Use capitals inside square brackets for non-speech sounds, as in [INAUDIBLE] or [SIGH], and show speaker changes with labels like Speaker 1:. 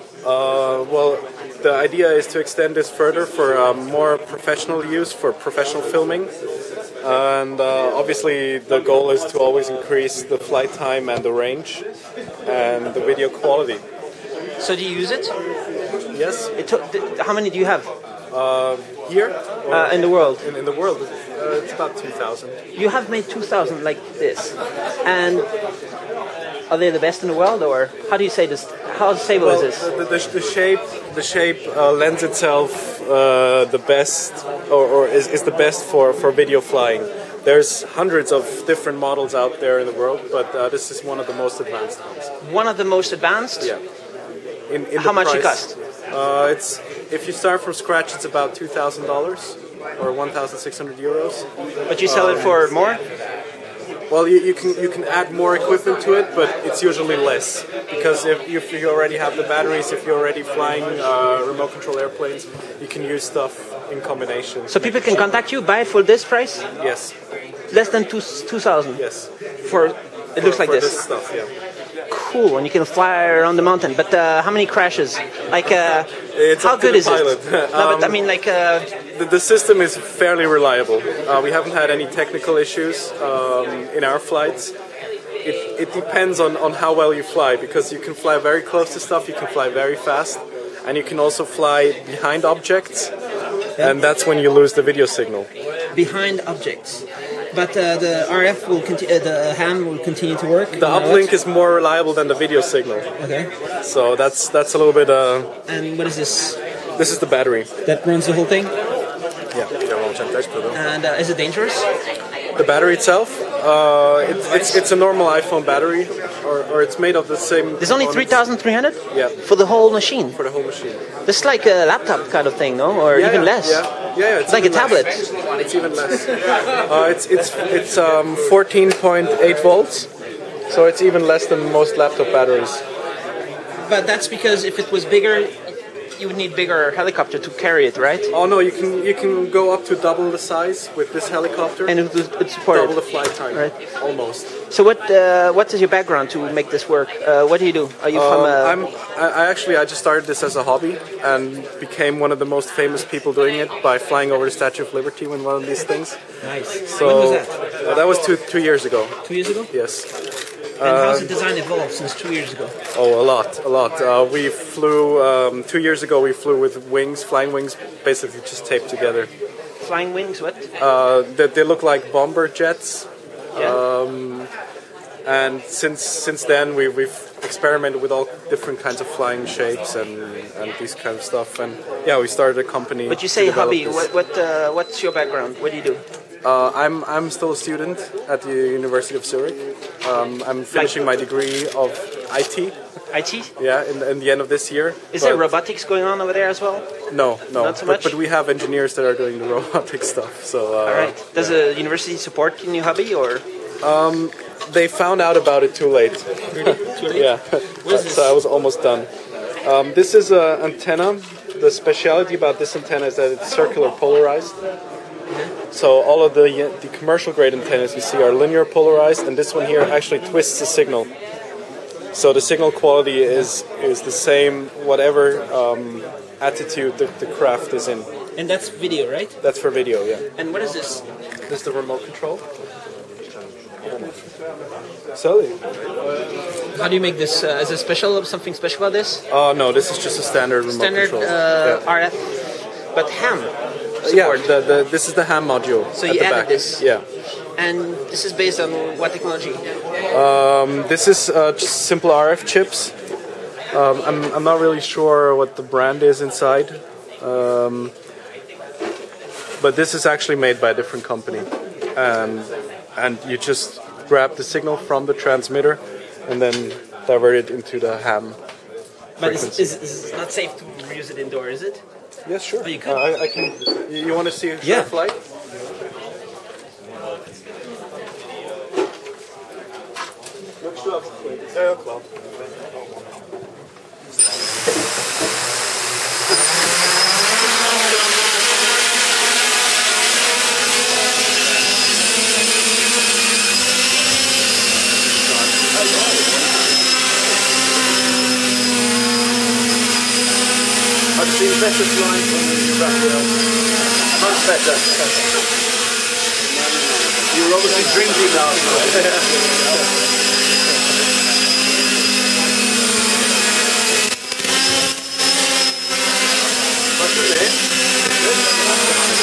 Speaker 1: Uh, well, the idea is to extend this further for um, more professional use, for professional filming. And uh, obviously, the goal is to always increase the flight time and the range and the video quality.
Speaker 2: So do you use it?
Speaker 1: Yes,
Speaker 2: it took, how many do you have
Speaker 1: here
Speaker 2: uh, in the world?
Speaker 1: in, in the world, uh, it's about 2,000.
Speaker 2: You have made 2,000 like this, and are they the best in the world, or how do you say this? How stable
Speaker 1: Well,
Speaker 2: is this?
Speaker 1: the, the, the shape, the shape uh, lends itself uh, the best, or, or is, is the best for, for video flying. There's hundreds of different models out there in the world, but uh, this is one of the most advanced ones.
Speaker 2: One of the most advanced.
Speaker 1: Yeah. In, in
Speaker 2: How much it
Speaker 1: price,
Speaker 2: cost?
Speaker 1: Uh, it's if you start from scratch, it's about two thousand dollars or one thousand six hundred euros.
Speaker 2: But you sell it for more.
Speaker 1: Well, you, you can you can add more equipment to it, but it's usually less because if, if you already have the batteries, if you're already flying uh, remote control airplanes, you can use stuff in combination.
Speaker 2: So people can contact you, buy it for this price,
Speaker 1: yes,
Speaker 2: less than two two thousand.
Speaker 1: yes.
Speaker 2: For it looks like
Speaker 1: for
Speaker 2: this.
Speaker 1: this stuff, yeah.
Speaker 2: Cool, and you can fly around the mountain. But uh, how many crashes? Like, uh,
Speaker 1: It's
Speaker 2: how good is
Speaker 1: pilot.
Speaker 2: it? No, but I
Speaker 1: Um,
Speaker 2: mean, like, uh,
Speaker 1: The, the system is fairly reliable. Uh, we haven't had any technical issues um, in our flights. It, it depends on, on how well you fly because you can fly very close to stuff, you can fly very fast, and you can also fly behind objects, and that's when you lose the video signal.
Speaker 2: behind objects. But uh, the RF will continue. Uh, the ham will continue to work.
Speaker 1: The uplink is more reliable than the video signal,
Speaker 2: okay.
Speaker 1: so that's that's a little bit. Uh,
Speaker 2: And what is this?
Speaker 1: This is the battery.
Speaker 2: that runs the whole thing. And uh, is it dangerous?
Speaker 1: The battery itself, uh, it, it's it's a normal iPhone battery, or, or it's made of the same.
Speaker 2: There's only 3,300
Speaker 1: Yeah.
Speaker 2: for the whole machine.
Speaker 1: for the whole machine.
Speaker 2: This is like a laptop kind of thing, no? Or
Speaker 1: Yeah,
Speaker 2: even
Speaker 1: yeah,
Speaker 2: less.
Speaker 1: Yeah, yeah, yeah it's
Speaker 2: like a tablet.
Speaker 1: less. It's even less. Uh, it's it's it's um, 14.8 volts, so it's even less than most laptop batteries.
Speaker 2: But that's because if it was bigger, you would need bigger helicopter to carry it, right?
Speaker 1: Oh no, you can you can go up to double the size with this helicopter.
Speaker 2: And it would, would support
Speaker 1: double the flight time,
Speaker 2: Right.
Speaker 1: almost.
Speaker 2: So what uh, what is your background to make this work? Uh, what do you do? Are you from
Speaker 1: Um,
Speaker 2: a
Speaker 1: I'm I, I actually I just started this as a hobby and became one of the most famous people doing it by flying over the Statue of Liberty with one of these things.
Speaker 2: nice?
Speaker 1: So
Speaker 2: when was that?
Speaker 1: uh, that was two two years ago.
Speaker 2: Two years ago.
Speaker 1: Yes.
Speaker 2: And how's the design evolved since two years ago?
Speaker 1: Oh, a lot, a lot. Uh, we flew um, two years ago. We flew with wings, flying wings, basically just taped together.
Speaker 2: Flying wings, what?
Speaker 1: Uh, they, they look like bomber jets,
Speaker 2: Yeah.
Speaker 1: and since since then we, we've experimented with all different kinds of flying shapes and, and these kind of stuff. And yeah, we started a company.
Speaker 2: but you say hobby.
Speaker 1: this.
Speaker 2: What what uh, what's your background? What do you do?
Speaker 1: Uh, I'm I'm still a student at the University of Zurich. Um, I'm finishing my degree of IT.
Speaker 2: IT?
Speaker 1: Yeah, in, in the end of this year.
Speaker 2: Is there robotics going on over there as well?
Speaker 1: No, no.
Speaker 2: Not so
Speaker 1: but,
Speaker 2: much?
Speaker 1: but we have engineers that are doing the [LAUGHS] robotic stuff. So uh,
Speaker 2: All right. Does the university support your new hobby or?
Speaker 1: Um, they found out about it too late. [LAUGHS] yeah,
Speaker 2: What is this?
Speaker 1: so I was almost done. Um, this is an antenna. The speciality about this antenna is that it's circular polarized. So all of the the commercial grade antennas you see are linear polarized, and this one here actually twists the signal. So the signal quality is is the same whatever um, attitude the, the craft is in.
Speaker 2: And that's video, right?
Speaker 1: That's for video, yeah.
Speaker 2: And what is this?
Speaker 1: This is the remote control. So,
Speaker 2: How do you make this? Uh, is it special? Something special about this?
Speaker 1: oh no, this is just a standard remote
Speaker 2: Standard
Speaker 1: control.
Speaker 2: uh,
Speaker 1: yeah.
Speaker 2: RF, but ham.
Speaker 1: yeah, the, the, this is the ham module.
Speaker 2: So
Speaker 1: at
Speaker 2: you
Speaker 1: the
Speaker 2: added
Speaker 1: back.
Speaker 2: this?
Speaker 1: Yeah.
Speaker 2: And this is based on what technology?
Speaker 1: This is uh, simple RF chips. Um, I'm, I'm not really sure what the brand is inside. Um, but this is actually made by a different company. And, and you just grab the signal from the transmitter and then divert it into the ham.
Speaker 2: But it's,
Speaker 1: Frequency.
Speaker 2: it's, it's not safe to use it indoor, is it?
Speaker 1: Yes, sure.
Speaker 2: Oh, you could.
Speaker 1: Uh, I, I can. You, want to see a
Speaker 2: Yeah.
Speaker 1: flight?
Speaker 3: I've seen from the Raphael. Much better. You were obviously drinking last night.